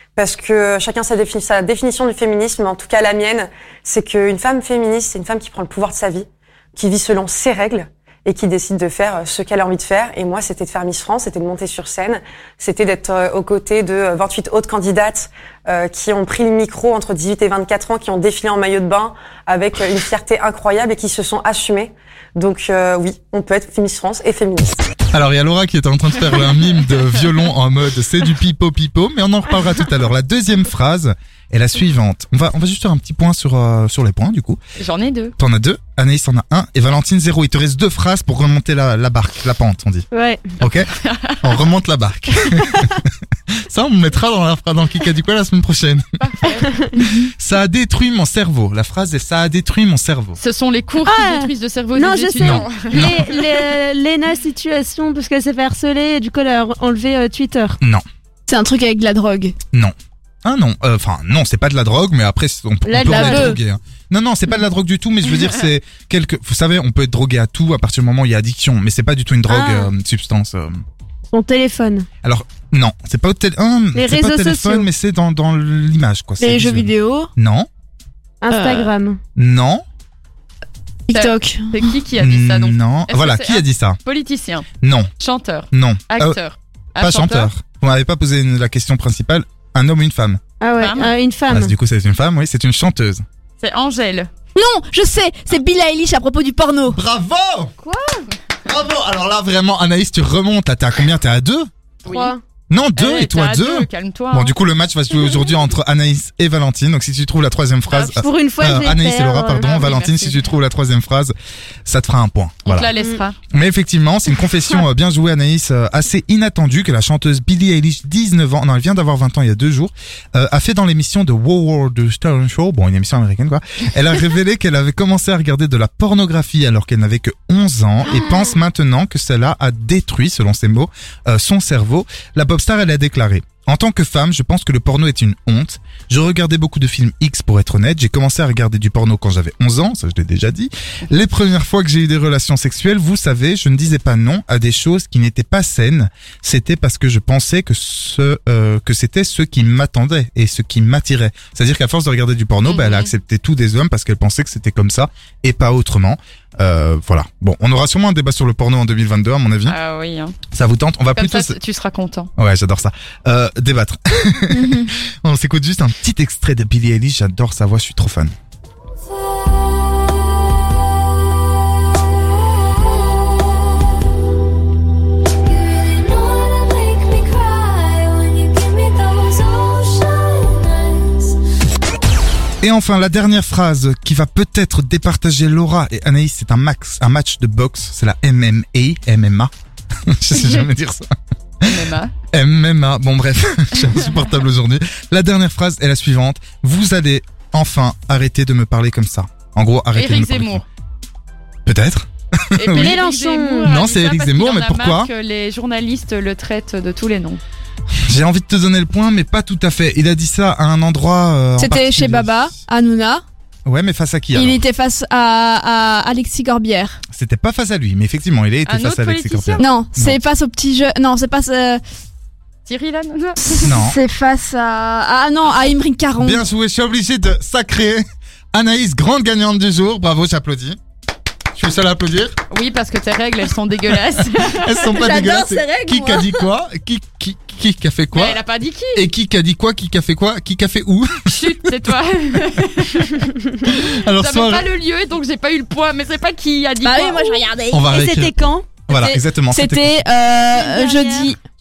Parce que chacun sa, défi- sa définition du féminisme, mais en tout cas la mienne, c'est qu'une femme féministe, c'est une femme qui prend le pouvoir de sa vie, qui vit selon ses règles et qui décide de faire euh, ce qu'elle a envie de faire. Et moi, c'était de faire Miss France, c'était de monter sur scène, c'était d'être euh, aux côtés de euh, 28 autres candidates euh, qui ont pris le micro entre 18 et 24 ans, qui ont défilé en maillot de bain avec euh, une fierté incroyable et qui se sont assumées. Donc euh, oui, on peut être Miss France et féministe. Alors il y a Laura qui est en train de faire un mime de violon en mode c'est du pipo pipo, mais on en reparlera tout à l'heure. La deuxième phrase est la suivante. On va on va juste faire un petit point sur euh, sur les points du coup. J'en ai deux. T'en as deux, Anaïs en a un et Valentine zéro. Il te reste deux phrases pour remonter la la barque, la pente on dit. Ouais. Ok On remonte la barque. Ça on mettra dans la phrase dans le Kika du quoi la semaine prochaine. ça a détruit mon cerveau. La phrase est ça a détruit mon cerveau. Ce sont les cours qui Ah. détruisent le cerveau Non, des je sais. étudiants. Les, les, Lena situation parce qu'elle s'est fait harceler et du coup elle a enlevé euh, Twitter. C'est un truc avec de la drogue. Ah non, euh, enfin non, c'est pas de la drogue, mais après c'est- on, peut- Là, on de peut la être beuh. drogué. hein. Non non, c'est pas de la drogue du tout, mais je veux dire c'est quelque. Vous savez, on peut être drogué à tout à partir du moment où il y a addiction, mais c'est pas du tout une drogue Ah. euh, substance. euh. Son téléphone. Non, c'est pas au tél- hein, Les c'est pas au réseaux téléphone, sociaux. mais c'est dans dans l'image quoi. c'est Les jeux visuel. vidéo, Euh. Non, Ah. Instagram. non, TikTok. C'est qui qui a dit ça donc non. Est-ce Voilà, que c'est qui a un- dit ça Politicien, Non, chanteur, non. Euh, acteur. Un pas chanteur. Vous m'avez pas posé une- la question principale. Un homme ou une femme Ah ouais, Femme. euh, une femme. Ah, Du coup, c'est une femme. Oui, c'est une chanteuse. C'est Angèle. Non, je sais, c'est Billie Eilish à propos du porno. Bravo Quoi Bravo Alors là, vraiment, Anaïs, tu remontes. là, T'es à combien T'es à deux Oui. Ah, Trois. Non, deux Eh, et toi t'as Ah. deux. Calme-toi. Bon, du coup, le match va se jouer aujourd'hui entre Anaïs et Valentine. Donc, si tu trouves la troisième phrase, Pour une fois, euh, je vais Anaïs et faire, Laura, euh, pardon, Ah oui, Valentine, merci. si tu trouves la troisième phrase, ça te fera un point. On te Voilà. Hmm. la laissera. Mais effectivement, c'est une confession euh, bien jouée, Anaïs, euh, assez inattendue que la chanteuse Billie Eilish, 19 ans, non, elle vient d'avoir 20 ans il y a deux jours, euh, a fait dans l'émission de Wow World The Stern Show, bon, une émission américaine quoi. Elle a révélé qu'elle avait commencé à regarder de la pornographie alors qu'elle n'avait que 11 ans Ah. et pense maintenant que cela a détruit, selon ses mots, euh, son cerveau. La popstar, elle a déclaré. En tant que femme, je pense que le porno est une honte. Je regardais beaucoup de films X pour être honnête. J'ai commencé à regarder du porno quand j'avais 11 ans, ça je l'ai déjà dit. Les premières fois que j'ai eu des relations sexuelles, vous savez, je ne disais pas non à des choses qui n'étaient pas saines. C'était parce que je pensais que ce euh, que c'était ce qui m'attendait et ce qui m'attirait. C'est-à-dire qu'à force de regarder du porno, bah, elle a Mhm. accepté tout des hommes parce qu'elle pensait que c'était comme ça et pas autrement. Euh, voilà. Bon, on aura sûrement un débat sur le porno en 2022 à mon avis. Ah oui. hein. Ça vous tente On va Comme plutôt ça, se- tu- tu seras content. Ouais, j'adore ça. Euh, débattre. Mhm. On s'écoute juste un petit extrait de Billie Eilish. J'adore sa voix, je suis trop fan. Et enfin, la dernière phrase qui va peut-être départager Laura et Anaïs, c'est un max, un match de boxe. C'est la MMA, MMA. je sais jamais dire ça. MMA. MMA. Bon, bref, je suis insupportable aujourd'hui. La dernière phrase est la suivante. Vous allez enfin arrêter de me parler comme ça. En gros, arrêtez Éric de me parler. Zemmour. comme- Peut-être. Et puis Éric Mélenchon. Zemmour a Non, dit c'est ça Éric parce Zemmour, qu'il en mais a pourquoi marre que les journalistes le traitent de tous les noms. J'ai envie de te donner le point, mais pas tout à fait. Il a dit ça à un endroit. euh, en C'était particulier. chez Baba, Hanouna. Ouais, mais face à qui Il alors était face à, à Alexis Corbière. C'était pas face à lui, mais effectivement, il a été Un face autre à Alexis politicien Corbière. Non, c'est face au petit jeu. Non, c'est pas. euh, Thierry Lann Non. C'est face à. Ah non, à Imri Caron. Bien joué, je suis obligé de sacrer Anaïs, grande gagnante du jour. Bravo, j'applaudis. Je suis le seul à applaudir. Oui, parce que tes règles, elles sont dégueulasses. Elles sont pas J'adore dégueulasses. ces règles, Qui moi. a dit quoi Qui qui qui qui a fait quoi Mais elle a pas dit qui Et qui qui a dit quoi Qui qui a fait quoi Qui qui a fait où Chut, c'est toi. Alors J'avais soit pas le lieu, donc j'ai pas eu le point, mais c'est pas qui a dit Bah quoi. oui, moi je regardais. on va Et réécrire. c'était quand Voilà, c'était- exactement. C'était euh, jeudi.